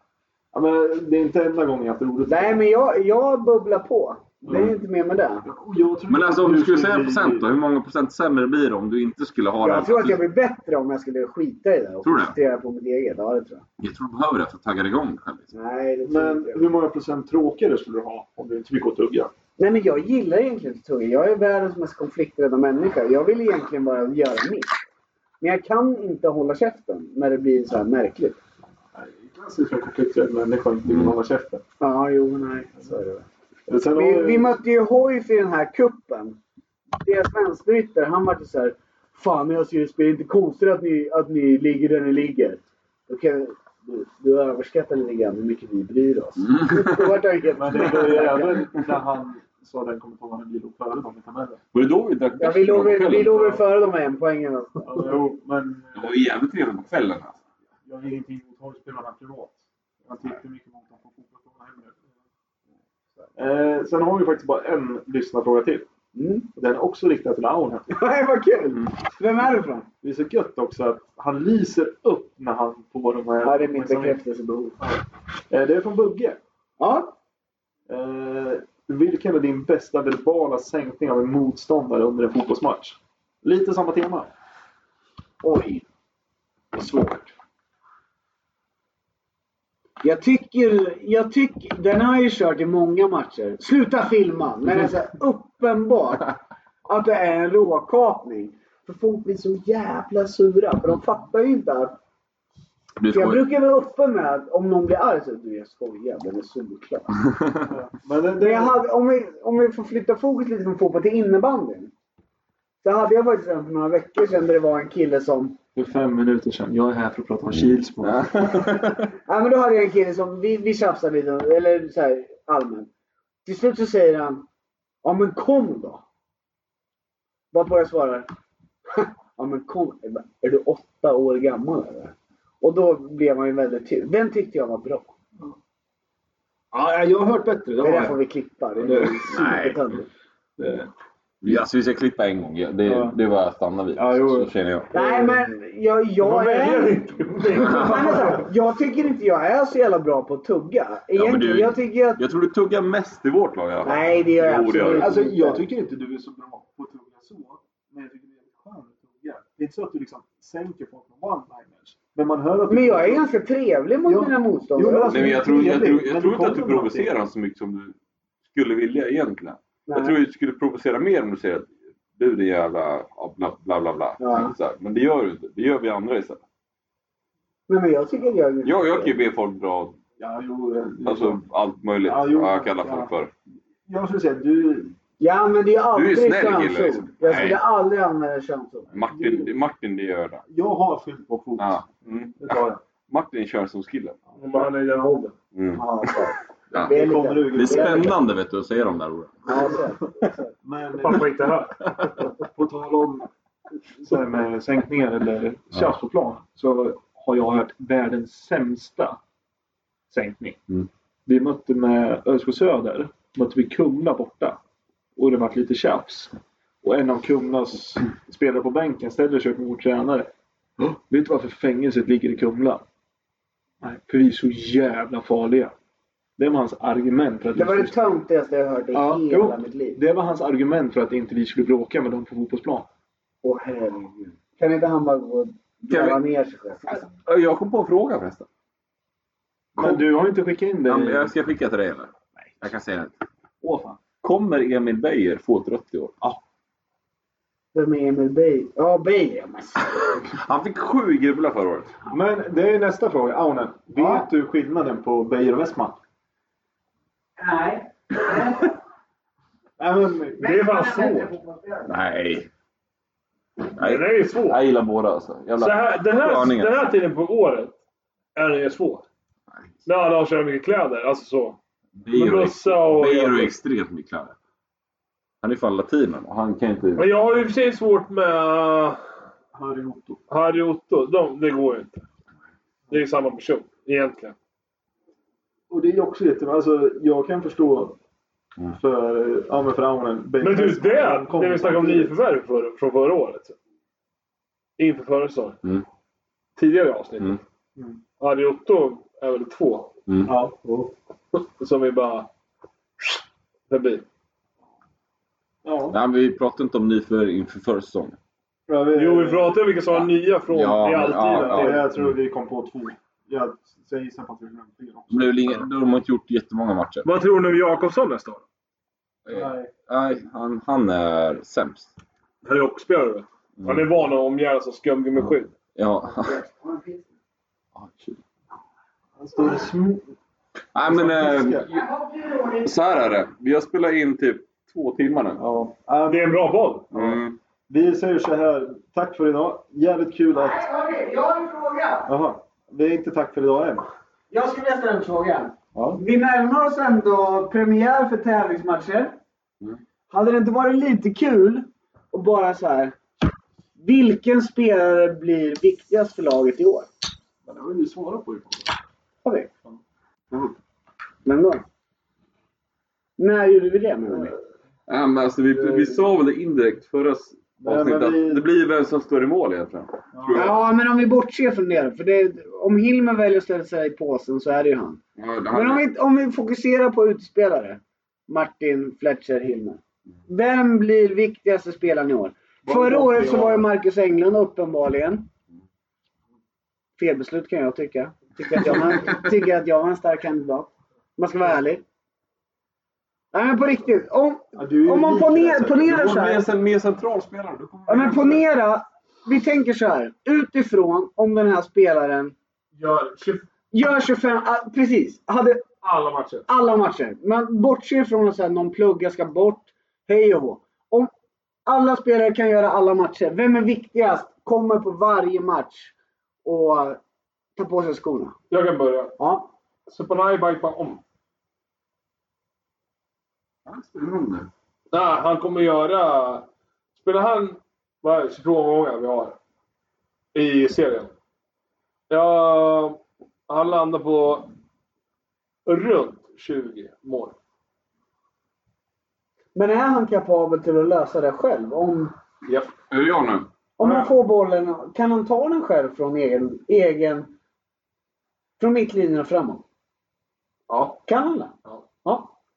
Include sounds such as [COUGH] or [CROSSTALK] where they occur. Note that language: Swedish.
ja men det är inte enda gången jag har haft roligt. Nej men jag, jag bubblar på. Det Mm. är inte mer med det. Och jag tror Men alltså om att du skulle säga bli- procent då? Hur många procent sämre blir det om du inte skulle ha det här? Jag tror att jag blir bättre om jag skulle skita i det och Tror du? fokusera på mitt eget. Ja det tror jag. Jag tror du behöver det för att tagga igång dig själv. liksom. Nej, det tror Men inte jag. hur många procent tråkigare skulle du ha om du inte fick gå och tugga? Nej men jag gillar egentligen inte tugga. Jag är världens mest konflikträdda människa. Jag vill egentligen bara göra mitt. Men jag kan inte hålla käften när det blir så här märkligt. Klassiska konflikträdd människa, inte Mm. vill hålla käften. Ja, jo, nej. Så är det. Men Sen har Vi, ju- vi mötte ju Hoif i den här kuppen. Deras vänsterytter, han var så här. Fan jag ser det är inte konstigt att ni, att ni ligger där ni ligger. Okej, du, du överskattar lite grann hur mycket vi bryr oss. [LAUGHS] Då vart jag helt... Mm. [LAUGHS] Men det var ju [LAUGHS] även när han sa den kommentaren vi låg före dem i tabellen. Var det då vi drack Ja, vi låg väl- vi låg väl före dem med en poäng eller något. Ja, jo, men Det var ju jävligt trevligt på kvällen. Alltså. Jag har ingenting mot Hoifspelarna privat. Jag tycker mycket mot dem på fotbollsplanen. eh, sen har vi faktiskt bara en lyssnarfråga till. Mm. Den är också riktad till Aon. här. [LAUGHS] Nej, vad kul! Vem är du från? Det är så gött också att han lyser upp när han får de här... Ja, det är mitt bekräftelsebehov. Eh, det är från Bugge. Ja, Eh, vilken är din bästa verbala sänkning av en motståndare under en fotbollsmatch? Lite samma tema. oj. Svårt. Jag tycker, jag tycker, den har jag ju kört i många matcher. Sluta filma! Men det är så här uppenbart att det är en råkapning. För folk blir så jävla sura. För de fattar ju inte att Du För jag skojar. brukar vara öppen med att om någon blir arg så du jag skojar, den är solklar. Men den, Men jag den, hade, om, vi, om vi får flytta fokus lite från fotboll till innebandyn. Så hade jag faktiskt en för några veckor sedan där det var en kille som... för fem minuter sedan. Jag är här för att prata om Kilsbo. Ja men då hade jag en kille som, vi, vi tjafsade lite, eller så här allmänt. Till slut så säger han, ja men kom då. Varpå jag svarar, [LAUGHS] ja men kom, är du åtta år gammal eller? Och då blev man ju väldigt tyst. Den tyckte jag var bra. Ja, jag har hört bättre. Det Det har där får jag. vi klippa. Det Det- blir supertöntigt. Det- Vi- Alltså vi ska klippa en gång. Ja, Det, Ja. det var jag stannar vid. Ja, jo. Så känner jag. Nej men jag, jag är... Men alltså, jag tycker inte jag är så jävla bra på att tugga. Egentligen, du- jag tycker att... Jag tror du tuggar mest i vårt lag i alla fall. Nej det gör jag Jo, det gör absolut du. Alltså, inte. jag tycker inte du är så bra på att tugga så. Men jag tycker det är väldigt skönt att tugga. Det är inte så att du liksom sänker folk med one-liners. Men man hör att du... Men jag är ganska trevlig mot Jo. mina motståndare. Jo, men alltså- Nej, men jag tror, jag tror, Men jag tror inte att kommer du man provocerar till- honom så mycket som du skulle vilja egentligen. Jag Nej. tror du skulle provocera mer om du säger att du din jävla ja, bla bla bla. bla. Ja. Så här. Men det gör du inte. Det gör vi andra istället. Nej, men jag tycker att jag är... Jag, jag kan ju be folk dra Ja, jo, eh, alltså, allt möjligt. Ja, Ja, jo. jag kallar folk Ja. för. Jag skulle säga du... Jag använder ju aldrig Du är snäll kille, könsord. liksom. Jag skulle Nej. Mm. aldrig använda könsord. Martin, Martin det gör det. Jag har fyllt på fokus. Ja. Mm. Det tar jag. Martin kör som skillen. Om man är i den åldern. Mm. Ja, så. Ja. Det är Kommer lite... du- Det är spännande vet du att säga de där orden. Ja, så. Men eh, Pappa inte här. på tal om så här med sänkningar eller tjafs på plan. Så har jag hört världens sämsta sänkning. Mm. Vi mötte med ÖSK Söder. Mötte vi Kumla borta. Och det vart lite tjafs. Och en av Kumlas spelare på bänken ställer sig upp mot vår tränare. Vet du varför fängelset ligger i Kumla? Nej, för vi är så jävla farliga. Det var hans argument. För att Det var vi det töntigaste jag hört i Ja, hela jo. mitt liv. Det var hans argument för att inte vi skulle bråka med dem på fotbollsplan. Åh herregud. Kan inte han bara gå och gräva ner sig själv? Alltså, Jag kom på en fråga förresten. Men du har inte skickat in det Ja, men i... Jag ska skicka till dig eller? Nej. Jag kan säga det. Åh fan. Kommer Emil Beijer få ett rött i år? Ah, Vem är Emil Bey? Ja, Bey är man. Han fick sju gula förra året. Men det är nästa fråga. Aune, vet Ja. du skillnaden på Beijer och Westman? Nej. Nej, men det är fan svårt. Nej. Det Nej. där är ju svårt. Jag gillar båda alltså. Jävla Så här, den, här, sköningar. den här tiden på året är det ju svårt. När alla har så här mycket kläder. Alltså så. Det är ju Men ex- Rossa och- det är ju extremt mycket kläder. Han är fan latinen och han kan ju inte... Men jag har ju i och för sig svårt med Harry Otto. Harry och Otto. De, det går ju inte. Det är ju samma person egentligen. Och det är ju också jättebra. Alltså, jag kan förstå Mm. för, eh, ja, men för Aunen. Bengt Men du, Westman, det! han kom- När vi snackade om nyförvärv för, från förra året. Inför förra säsongen. Mm. Tidigare avsnitt. Mm. Mm. Harry och Otto är väl två Ja, och- som vi bara... Förbi. ja. Nej, men vi pratar inte om nyför inför förra säsongen. Ja, vi- Jo, vi pratade om vilka som var Ja. nya från. Ja, det men- är alltid ja, ja, Ja, Jag tror vi kom på två. Jag, så jag gissar på att vi glömde fyra också. Det blev väl ingen, de har inte gjort jättemånga matcher. Vad tror ni om Jakobsson nästa år? Nej. Nej, han, han är sämst. Han är hockeyspelare. vet du. Mm. Han är van att omgärdas av skumgummiskydd. Ja. [LAUGHS] Han står i sm- Nej, men Ehm, eh, så här är det. Vi har spelat in typ två timmar nu. ja. Ja, Det är men en bra boll. Mm. Vi säger så här. Tack för idag. Jävligt kul att... Jag har en fråga. Jaha. Det är inte tack för idag än. Jag skulle vilja ställa en fråga. Ja. Vi närmar oss ändå premiär för tävlingsmatcher. Hade det inte varit lite kul att bara så här. Vilken spelare blir viktigast för laget i år? Men det har vi ju svarat på. ju. Har vi? Men då? När gjorde vi det menar ni? Ja, men alltså, vi, vi Eh, sa väl det indirekt förra s- Nej, men avsnittet. vi- att Det blir vem som står i mål egentligen. Tror jag. Ja, men om vi bortser från det. För det om Hilmer väljer att ställa sig i påsen så är det ju han. Ja, det Men om här- vi, om vi fokuserar på utspelare. Martin Fletcher Hilmer. Vem blir viktigaste spelaren i år? Förra året så var ju Marcus Englund uppenbarligen. Felbeslut kan jag tycka. Tycker att jag, var, tycker att jag var en stark kandidat. Man ska vara ärlig. Nej men på riktigt. Om, Ja, du är ju om man lik där, ponerar, säkert. ponerar så här. Du får bli en mer central spelare. Du kommer- Ja, men ponera, vi tänker så här. Utifrån om den här spelaren Gör 20 gör 25, ah, precis, hade alla matcher. alla matcher. Men bortse från att så här, någon plugga ska bort, hej och hå. Om alla spelare kan göra alla matcher, vem är viktigast? Kommer på varje match och tar på sig skorna. Jag kan börja. Ja. Supanai Baikpa om. Ja, spelar du om nu? Nej, han kommer göra... Spelar han vad är det, 22 omgångar vi har i serien? Ja, han landar på runt 20 mål. Men är han kapabel till att lösa det själv? Om, Japp. Är det jag nu? om han får bollen, kan han ta den själv från egen, egen från mittlinjen och framåt? Ja. Kan han det? Ja. ja.